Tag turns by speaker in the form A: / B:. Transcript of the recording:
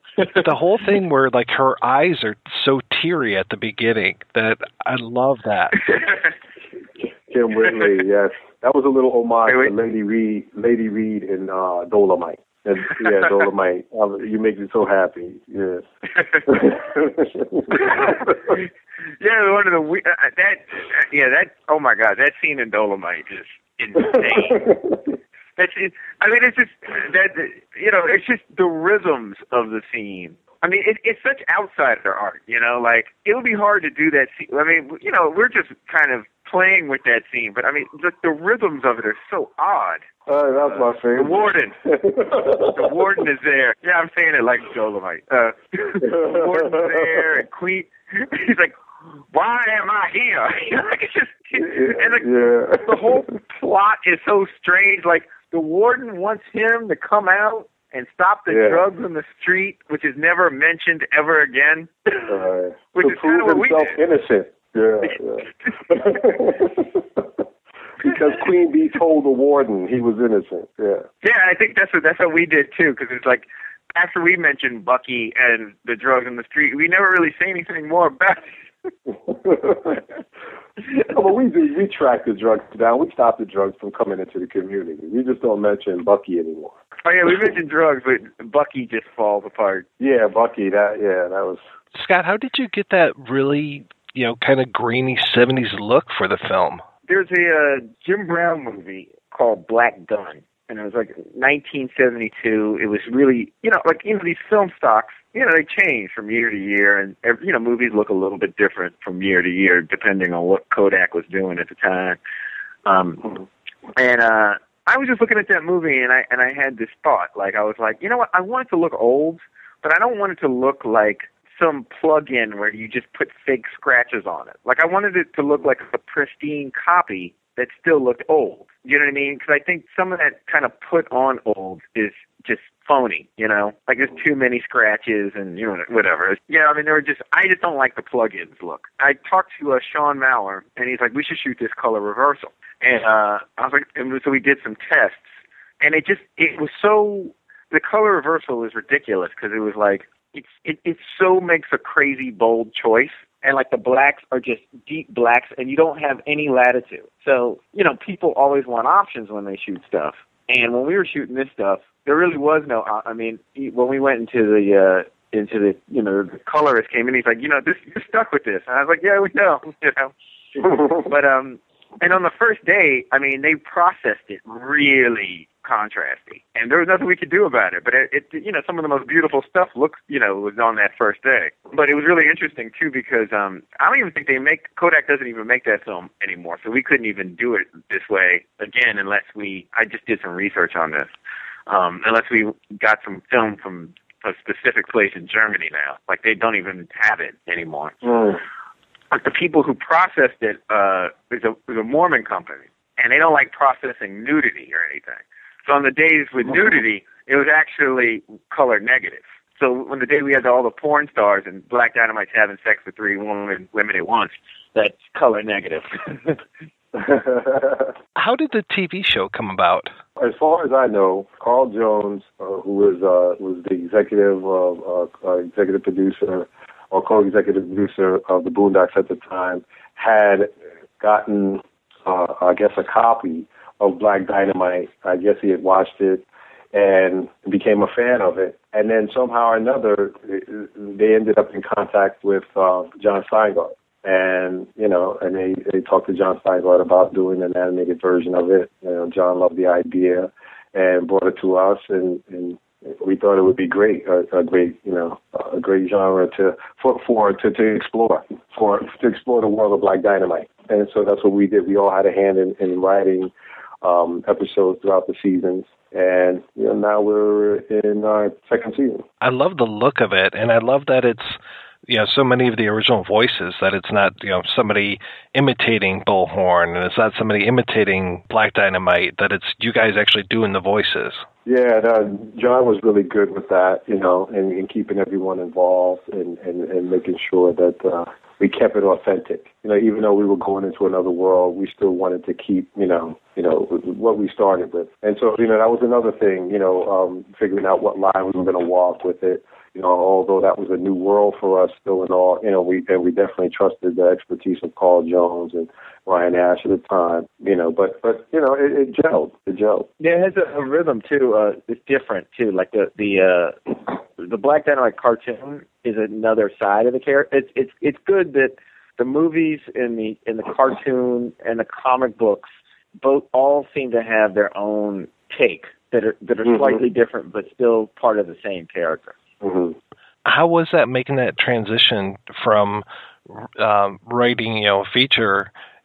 A: the whole thing where like her eyes are so teary at the beginning that I love that.
B: Kym Whitley, yes. That was a little homage to Lady Reed, Lady Reed in uh, Dolomite. And, yeah, Dolomite. Um, you make me so happy. Yeah.
C: yeah, one of the we- uh, that uh, yeah that oh my god that scene in Dolomite is insane. That's it. I mean, it's just that you know, it's just the rhythms of the scene. I mean, it, it's such outsider art, you know. Like it would be hard to do that. Scene. I mean, you know, we're just kind of playing with that scene, but I mean, the, the rhythms of it are so odd.
B: Uh, that was my favorite.
C: The warden, the warden is there. Yeah, I'm saying it like Dolomite. Uh, the warden's there, and Queen. He's like, why am I here? like it's just, and like,
B: yeah.
C: the whole plot is so strange. Like the warden wants him to come out and stop the
B: Yeah.
C: drugs on the street, which is never mentioned ever again.
B: Uh,
C: Which
B: to
C: is
B: prove
C: we
B: himself innocent. Yeah, yeah. Because Queen Bee told the warden he was innocent. Yeah.
C: Yeah, I think that's what that's what we did too. Because it's like after we mentioned Bucky and the drugs in the street, we never really say anything more about it.
B: No, but we do. We track the drugs down. We stop the drugs from coming into the community. We just don't mention Bucky anymore.
C: Oh yeah, we mentioned drugs, but Bucky just falls apart.
B: Yeah, Bucky. That yeah, that was.
A: Scott, how did you get that really, you know, kind of grainy 70s look for the film?
C: There's a uh, Jim Brown movie called Black Gunn, and it was like 1972. It was really, you know, like you know these film stocks, you know, they change from year to year, and every, you know movies look a little bit different from year to year depending on what Kodak was doing at the time. Um, and uh, I was just looking at that movie, and I and I had this thought, like I was like, you know what, I want it to look old, but I don't want it to look like some plug-in where you just put fake scratches on it. Like I wanted it to look like a pristine copy that still looked old. You know what I mean? Because I think some of that kind of put on old is just phony. You know, like there's too many scratches and you know whatever. Yeah, I mean there were just I just don't like the plug-ins look. I talked to uh, Shawn Maurer and he's like, we should shoot this color reversal. And uh, I was like, and so we did some tests, and it just it was so the color reversal was ridiculous because it was like it's it it so makes a crazy bold choice. And like the blacks are just deep blacks and you don't have any latitude. So you know people always want options when they shoot stuff. And when we were shooting this stuff there really was no i mean when we went into the uh into the you know the colorist came in he's like you know this you're stuck with this. And i was like yeah we know you know. But um and on the first day i mean they processed it really contrasty and there was nothing we could do about it. But it, it you know some of the most beautiful stuff looks you know was on that first day. But it was really interesting too because um i don't even think they make kodak doesn't even make that film anymore. So we couldn't even do it this way again unless we i just did some research on this um unless we got some film from a specific place in germany now. Like they don't even have it anymore. But the people who processed it uh, is a, is a Mormon company, and they don't like processing nudity or anything. So on the days with nudity, it was actually color negative. So when the day we had all the porn stars and Black Dynamite's having sex with three women women at once, that's color negative.
A: How did the TV show come about?
B: As far as I know, Carl Jones, uh, who was uh, was the executive uh, uh, uh, executive producer or co-executive producer of the Boondocks at the time, had gotten, uh, I guess, a copy of Black Dynamite. I guess he had watched it and became a fan of it. And then somehow or another, they ended up in contact with uh, John Steingart. And, you know, and they, they talked to John Steingart about doing an animated version of it. You know, John loved the idea and brought it to us and, and we thought it would be great, a, a great, you know, a great genre to for for to, to explore, for to explore the world of Black Dynamite. And so that's what we did. We all had a hand in, in writing um, episodes throughout the seasons, and you know now we're in our second season.
A: I love the look of it, and I love that it's you know so many of the original voices that it's not you know somebody imitating Bullhorn and it's not somebody imitating Black Dynamite that it's you guys actually doing the voices.
B: Yeah, no, John was really good with that, you know, and, and keeping everyone involved and, and, and making sure that uh, we kept it authentic. You know, even though we were going into another world, we still wanted to keep, you know, you know, what we started with. And so, you know, that was another thing, you know, um, figuring out what line we were going to walk with it. You know, although that was a new world for us, still and all, you know, we and we definitely trusted the expertise of Carl Jones and Brian Ash at the time. You know, but but you know, it, it gelled. It gelled.
C: Yeah, it has a, a rhythm too. Uh, it's different too. Like the the uh, the Black Dynamite cartoon is another side of the character. It's it's it's good that the movies and the in the cartoon and the comic books both all seem to have their own take that are that are
A: Mhm.
C: slightly different but still part of the same character.
B: Mm-hmm.
A: How was that making that transition from um, writing, you know, a feature